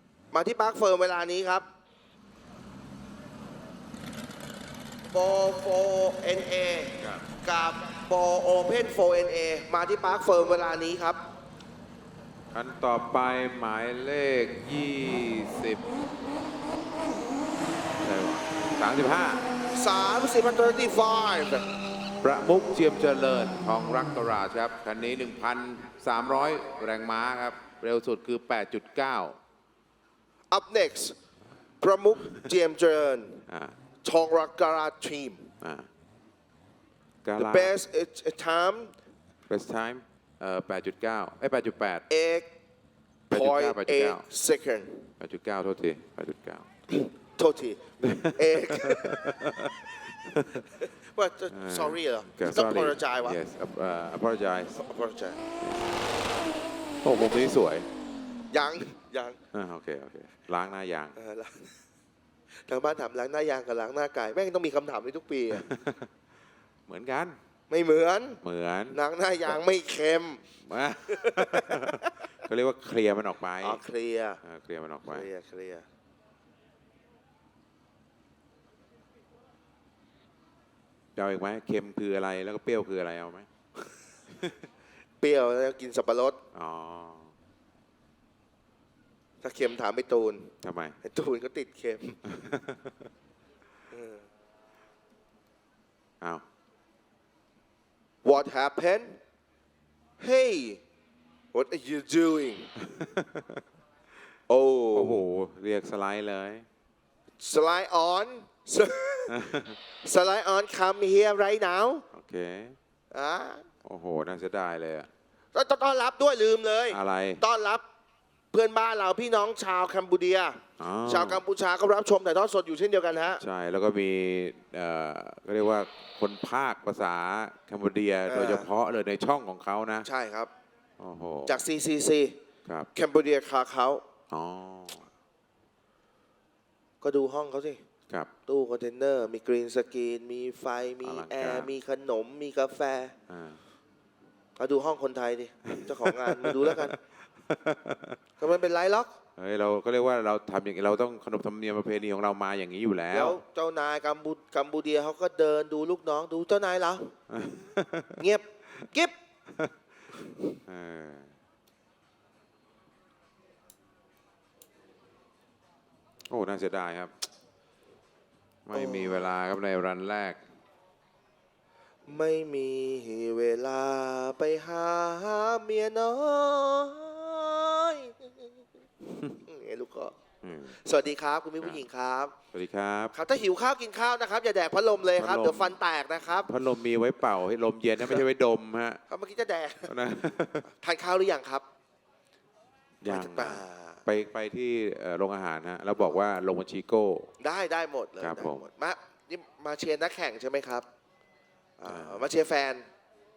มาที่ปาร์คเฟิร์มเวลานี้ครับโปร 4NA ครับกับโปร Open 4NA มาที่ปาร์คเฟิร์มเวลานี้ครับ คันต่อไปหมายเลข 20อะไรวะ35 30 35 ประมุกเจียมเจริญทองรักตราครับคันนี้ 1,300 แรงม้าครับ เร็วสุดคือ 8.9 Up next ประมุกเจียมเจริญทองรักการาทีม the best time best time เอ่อ8.9 เอ้ย 8.8 8 point 8 8.9 second 8.9 โทษที 8.9 โทษที egg What the- sorry เหรอ Okay, ต้อง sorry. apologize วะ Yes, ap- uh, apologize apologize โอ้มุมนี้สวยยังยังอ่าโอเคโอเคล้างหน้ายางทางบ้านถามล้างหน้ายางกับล้างหน้ากายแม่งต้องมีคำถามในทุกปีเหมือนกัน ไม่เหมือนเหมือนล้างหน้ายางไม่เค็มมาเขาเรียกว่าเคลียร์มันออกไปอ๋อเคลียร์เคลียร์มันออกไป เคลียร์เคลียร์ จะเอาอีกไหมเค็มคืออะไรแล้วก็เปรี้ยวคืออะไรเอาไหม เปรี้ยวแล้วกินสับปะรด อ๋อถ้าเค็มถามไปตูนทำไม ไอ้ตูนก็ติดเค็มอ้าว What happened Hey What are you doing โอ้โอ้โห เรียกสไลด์เลย slide on slide on come here right now โอเค อะโอ้โห น่าเสียดายเลยอะแล้วต้อนรับด้วยลืมเลย อะไรต้อนรับเพื่อนบ้านเราพี่น้องชาวแคัมพูเดียอ๋อชาวกัมพูชาก็รับชมแต่ายทอดสดอยู่เช่นเดียวกันฮะ ใช่ แล้วก็มีเอ่อก็เรียกว่าคนภาคภาษาแคนเบเดีย เออ โดยเฉพาะเลยในช่องของเขานะ ใช่ครับ โอ้โหจาก CCC ครับแคนเบเดียคาเขา อ๋อ ก็ดูห้องเขาสิ ครับ ตู้คอนเทนเนอร์ มีกรีนสกรีน มีไฟ มีอลังแอการร์ มีขนม มีกาแฟอ่าก็ดูห้องคนไทยดิ เจ้าของงาน มาดูแล้วกัน ก็ไม่เป็นไรหรอก เฮ้ยเราก็เรียกว่าเราทำอย่างนี้เราต้องขนบธรรมเนียมประเพณีของเรามาอย่างนี้อยู่แล้แล้ว วเจ้านายกัมพูกัมพูเดียเขาก็เดินดูลูกน้องดูเจ้านายเรา เงียบกิ๊บเออโอ้ น่าเสียดายครับ ไม่มีเวลาครับในรันแรก ไม่มีเวลาไปหาเมียน้อยไอ้ลูกก็อืมสวัสดีครับ คุณพี่ผู้หญิงครับ สวัสดีครับ ครับถ้าหิวข้าวกินข้าวนะครับ อย่าแดกพัดลมเลยครับพัดลม เดี๋ยวฟันแตกนะครับพัดลมมีไว้เป่าให้ลมเย็นนะไม่ใช่ไว้ดมฮะครับเมื่อกี้จะแดก นะ ทานข้าวหรือยังครับ ยังป่าไปไปที่เอ่อโรงอาหารฮะแล้วบอกว่าลงบัญชีโก้ ได้ได้หมดเลยครับได้ผมหดมานี่มาเชียร์นักแข่งใช่ไหมครับอ่าอ่ามาเชียร์แฟน